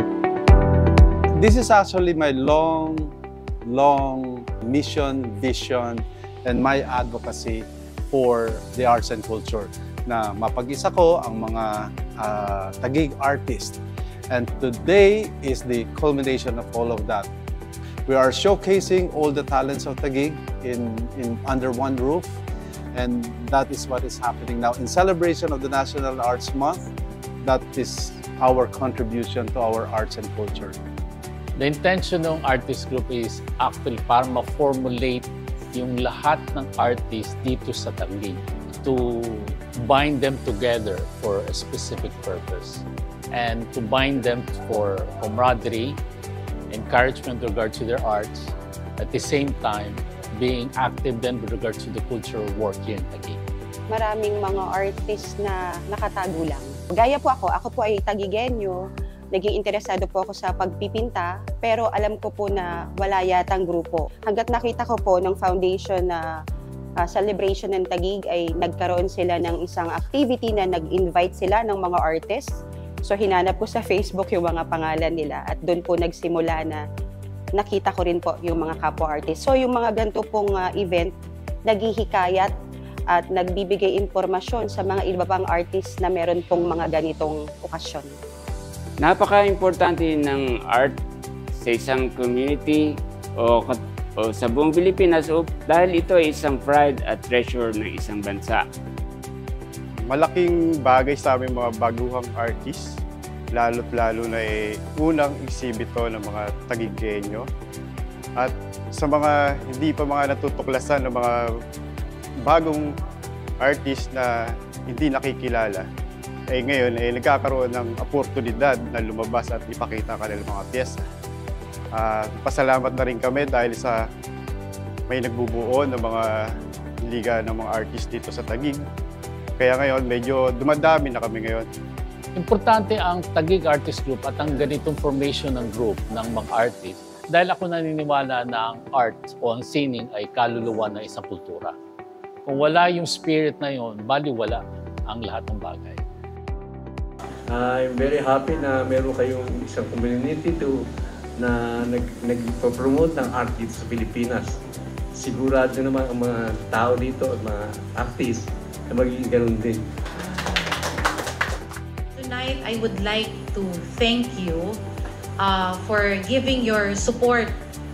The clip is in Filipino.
This is actually my long, long mission, vision, and my advocacy for the arts and culture na mapag-isa ko ang mga uh, Tagig artist. And today is the culmination of all of that. We are showcasing all the talents of Tagig in, in under one roof. And that is what is happening now. In celebration of the National Arts Month, that is our contribution to our arts and culture. The intention ng artist group is actually para ma-formulate yung lahat ng artists dito sa Taguig to bind them together for a specific purpose and to bind them for camaraderie, encouragement regard to their arts, at the same time, being active then with regard to the cultural work here in Taguig. Maraming mga artist na nakatago lang. Gaya po ako, ako po ay tagigenyo, naging interesado po ako sa pagpipinta, pero alam ko po na wala yatang grupo. Hanggat nakita ko po ng foundation na uh, celebration ng Tagig ay nagkaroon sila ng isang activity na nag-invite sila ng mga artists. So hinanap ko sa Facebook yung mga pangalan nila at doon po nagsimula na nakita ko rin po yung mga kapwa artists. So yung mga ganito pong uh, event, naghihikayat at nagbibigay impormasyon sa mga iba pang artists na meron pong mga ganitong okasyon. Napaka-importante ng art sa isang community o, o sa buong Pilipinas o, dahil ito ay isang pride at treasure ng isang bansa. Malaking bagay sa aming mga baguhang artists, lalo't lalo na eh, unang eksibito ng mga tagigenyo. At sa mga hindi pa mga natutuklasan ng mga bagong artist na hindi nakikilala, eh ngayon eh nagkakaroon ng oportunidad na lumabas at ipakita kanilang mga piyesa. Uh, pasalamat na rin kami dahil sa may nagbubuo ng mga liga ng mga artist dito sa Tagig. Kaya ngayon medyo dumadami na kami ngayon. Importante ang Tagig Artist Group at ang ganitong formation ng group ng mga artist dahil ako naniniwala na ang art o ang sining ay kaluluwa ng isang kultura. Kung wala yung spirit na yon, bali wala ang lahat ng bagay. I'm very happy na meron kayong isang community to na nag, nagpo-promote ng art dito sa Pilipinas. Sigurado naman ang mga tao dito at mga artists na magiging ganun din. Tonight, I would like to thank you uh, for giving your support